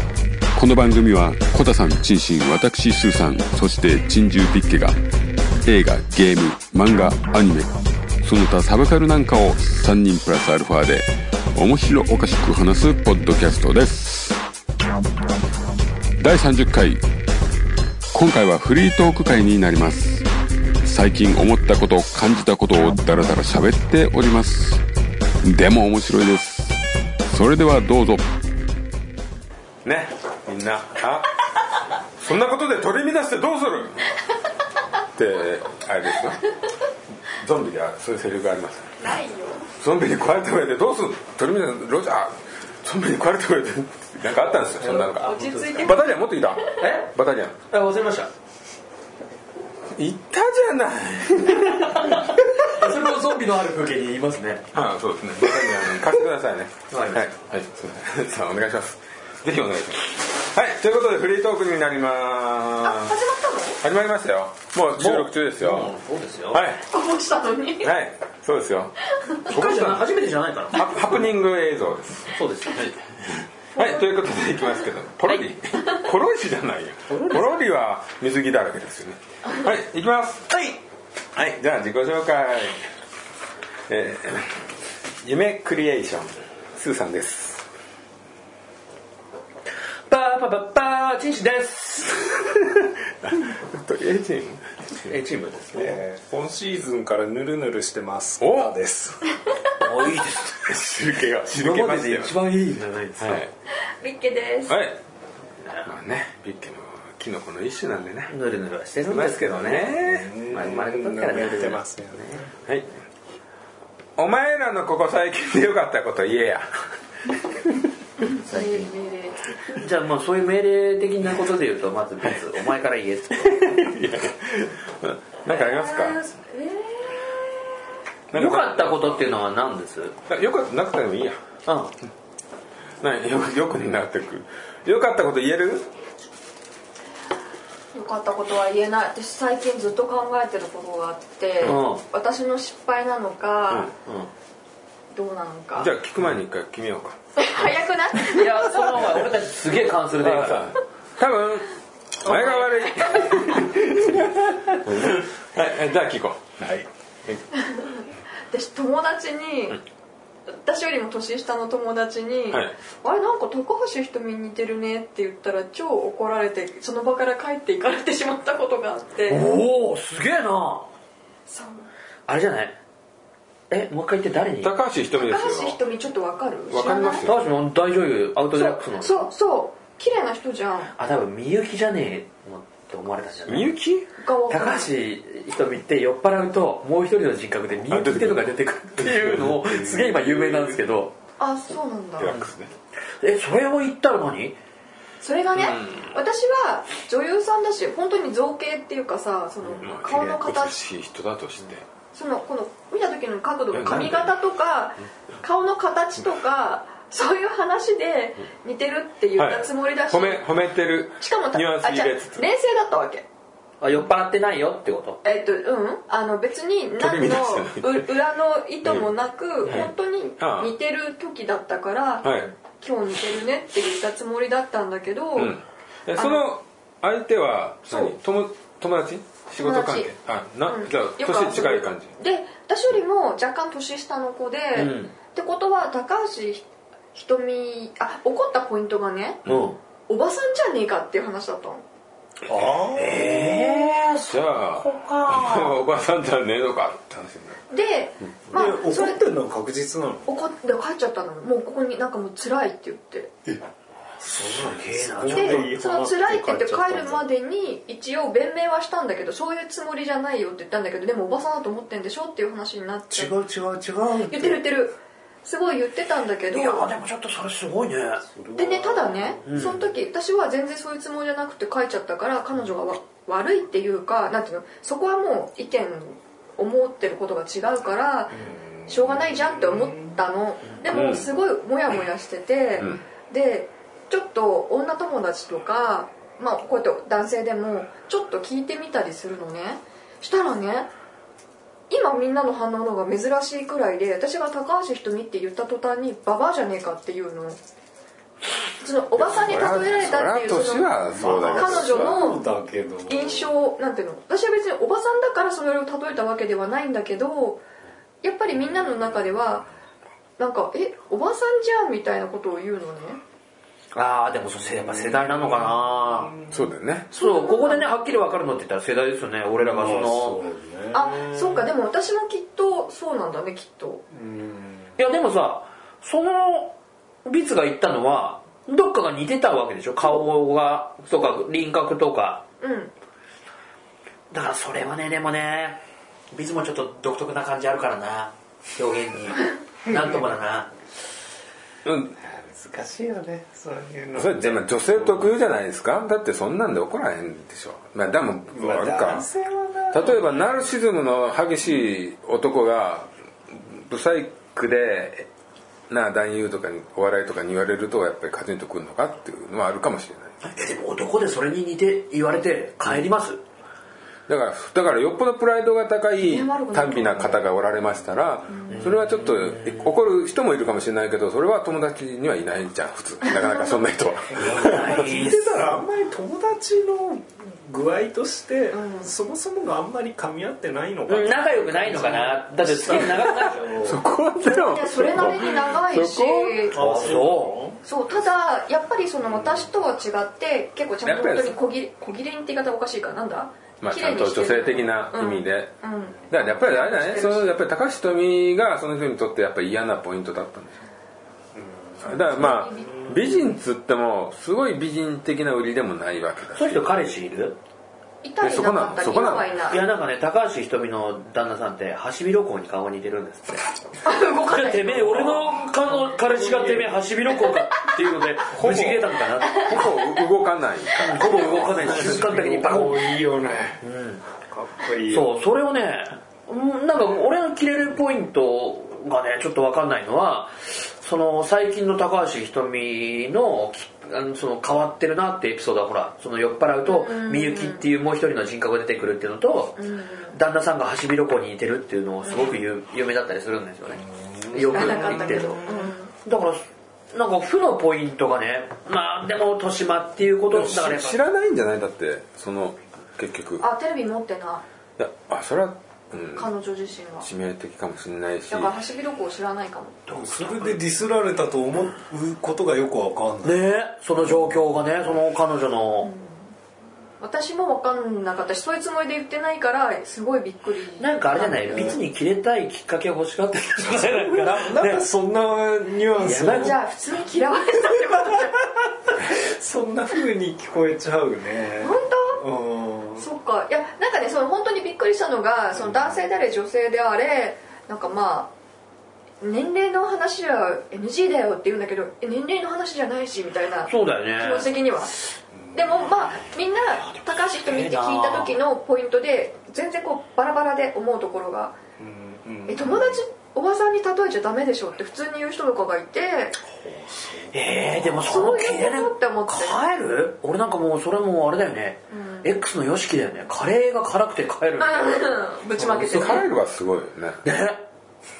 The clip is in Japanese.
この番組はコタさんチンシン私スーさんそして珍獣ピッケが映画ゲーム漫画アニメその他サブカルなんかを3人プラスアルファで面白おかしく話すポッドキャストです第30回今回はフリートーク会になります最近思ったこと感じたことをダラダラ喋っておりますでも面白いですそれではどうぞねみんなあそんなことで取り乱してどうするってあれですよゾンビではそういうセリフがありますないよゾンビに食われてもらえてどうする取り乱してロジャーゾンビに食われてもらえてなんかあったんですよそんなのが落ち着いてバタリアン持ってきたえバタリアンあ忘れましたいたじゃないそれもゾンビのある風景にいますねあそうですねバタリアン貸してくださいねはいはい、はい、すいませんさあお願いしますぜひお願いしますはいということでフリートークになりま始すま始まりましたよもう収録中ですよもうそうですよ、はいったのこぼしたのにはいそうですよ一回じゃない初めてじゃないからハハプニング映像ですそうですよ、はいはいということでいきますけどポロリポロリじゃないよポロリは水着だらけですよねはいいきますはいはいじゃあ自己紹介えー、夢クリエーションスーさんですパーパーパーパーチンシですと A チーム A チームですえー今シーズンからヌルヌルしてますおコタですおいいです汁気が汁気ましてよ番いいじゃないですか、はいビッケですはいまあねビッケもキノコの一種なんでねぬるぬるはしてるいんまですすけけどどねねまあ生まれた時からねてますよねはい。お前らのここ最近で良かったこと言えや。最え近ー命令じゃあもうそういう命令的なことで言うとまずまずお前から言えってなんかありますか。 なん良かったことっていうのは何ですうんと。良かったなくてもいいや。なんよくよくになってくる。良かったこと言える？良かったことは言えない私最近ずっと考えてることがあって、うん私の失敗なのか、どうなのかじゃあ聞く前に一回決めようか。早くないいやその前俺たちすげえ関するであさ多分お前が悪い。はいじゃあ聞こう。はい。私友達に、私よりも年下の友達に「はいあれなんか高橋ひとみに似てるね」って言ったら超怒られてその場から帰っていかれてしまったことがあっておおすげえなそうあれじゃないえもう一回言って誰に高橋ひとみで高す橋よひ。とみちょっとわかるわかりますよ高橋も大女優アウト知デらラなックスいのそうそうそう綺麗な人じゃんあ多分みゆきじゃねえのって思われたんじゃないみゆき？がわか高る橋ひとみって酔っ払うともう一人の人格でみゆきってのが出てくるっていう のをすげえ今有名なんですけどあそうなんだデラックスね。えそれを言ったら何それがね、私は女優さんだし本当に造形っていうかさそのまあ顔の美形しい人だとして。そのこの見た時の角度えがなんで髪型とか顔の形とかそういう話で似てるって言ったつもりだし、褒め褒めてるしかもたニュアンスあ入じゃあれ冷つ静つだったわけあ酔っ払ってないよってことえっとうんあの別に何の取う裏の意図もなく本当にああ似てる時だったからはい今日似てるねって言ったつもりだったんだけど、うんえその相手はそう何友友達仕事関係友達あな、うんじゃあよく遊ぶ年近い感じで私よりも若干年下の子で、んってことは高橋ひとみあ怒ったポイントがねうんおばさんじゃねえかっていう話だったのええそじゃあお前 はおばさんじゃねえのかって話になるで、まであそ怒れってるのは確実なの怒って帰っちゃったのもうここになんかもう辛いって言ってすげえなでその辛いって言って帰るまでに一応弁明はしたんだけどそういうつもりじゃないよって言ったんだけどでもおばさんだと思ってんでしょっていう話になって違う違う違う言ってる言ってるすごい言ってたんだけどいやでもちょっとそれすごいねでねただね、その時私は全然そういうつもりじゃなくて書いちゃったから彼女がわ悪いっていうかなんていうのそこはもう意見思ってることが違うからしょうがないじゃんって思ったのでうんもすごいモヤモヤしてて、うんでちょっと女友達とか、まあ、こうやって男性でもちょっと聞いてみたりするのねしたらね今みんなの反応の方が珍しいくらいで私が高橋ひとみって言った途端にババアじゃねえかっていうのをそのおばさんに例えられたっていうそりゃそ年はそうだけどの彼女のだけど印象なんていうの私は別におばさんだからそれを例えたわけではないんだけどやっぱりみんなの中ではなんか「えおばさんじゃん」みたいなことを言うのねああでもそれやっぱ世代なのかなそうだよねそうここでねはっきり分かるのって言ったら世代ですよね俺らがそのあそうかでも私もきっとそうなんだねきっといやでもさそのビツが言ったのはどっかが似てたわけでしょ顔がとか輪郭とかうんだからそれはねでもねビズもちょっと独特な感じあるからな表現になんともだなうん難しいよねそういうのそれでも女性特有じゃないですかだってそんなんで怒らへんでしょまあでもまああれか男性はな例えばナルシズムの激しい男がブサイクでな男優とかにお笑いとかに言われるとやっぱりカチンとくるのかっていうのはあるかもしれないでも男でそれに似て言われて帰ります、だからだからよっぽどプライドが高い謝ること短美な方がおられましたらそれはちょっと怒る人もいるかもしれないけどそれは友達にはいないじゃん普通なかなかそんな人 は聞いてたらあんまり友達の具合として、そもそもがあんまり噛み合ってないのかな、仲良くないのかなだって付き合い長くないでしょそこはでもいやそれなりに長いしそこあそそうただやっぱりその私とは違って結構ちゃんと本当に小切れ小切れにって言い方おかしいからなんだまあ綺ちゃ麗んにとして女る性的な意味でうんうんだからやっぱりあれだねそのやっぱり高橋瞳がその人にとってやっぱり嫌なポイントだったんでしょだからまあ美人っつってもすごい美人的な売りでもないわけだうその人彼氏いるいたりなかったりそこな今のはいないいやなんかね高橋ひとみの旦那さんってハシビロコウに顔が似てるんですってあ動かない てめえ俺の彼の彼氏がてめえハシビロコウかっていうのでぶち切れたんかなほぼ動かないからほぼ動かない瞬間的にバコンいいよね、かっこいいよそうそれをねうんなんか俺のキレるポイントがねちょっと分かんないのはその最近の高橋ひとみのきあのその変わってるなってエピソードはほらその酔っ払うとみゆきっていうもう一人の人格が出てくるっていうのと旦那さんがハシビロコウに似てるっていうのをすごく有有名だったりするんですよねよくなかっ言たっけてど、るうとんだからなんか負のポイントがねまあでも豊島っていうことだからやっ知ぱらないんじゃないだってその結局いあテレビ持ってなやあそれは、うんい、彼女自身は致命的かもしれないしだからハシビロコウ知らないかもそれでディスられたと思うことがよくわかんない、ねその状況がねその彼女の。私も分かんなかったしそういうつもりで言ってないからすごいびっくりなんかあれじゃない、ビツに切れたいきっかけが欲しかったんじゃ ないかななんかそんなニュアンスいやもなじゃあ普通に嫌われたってことじゃんそんな風に聞こえちゃうね本当うんそっかいやなんかねその本当にびっくりしたのがその男性であれ女性であれなんかまあ年齢の話は NG だよって言うんだけどえ年齢の話じゃないしみたいなそうだよ基本ね。的にはでもまあみんな高橋ひとみって聞いた時のポイントで全然こうバラバラで思うところがうんえ友達おばさんに例えちゃダメでしょって普通に言う人とかがいてえー、でもその切それういうことって思って帰る俺なんかもうそれもうあれだよね。X の YOSHIKI だよね。カレーが辛くて帰る。ね。 ぶちまけてね彼らがすごいよね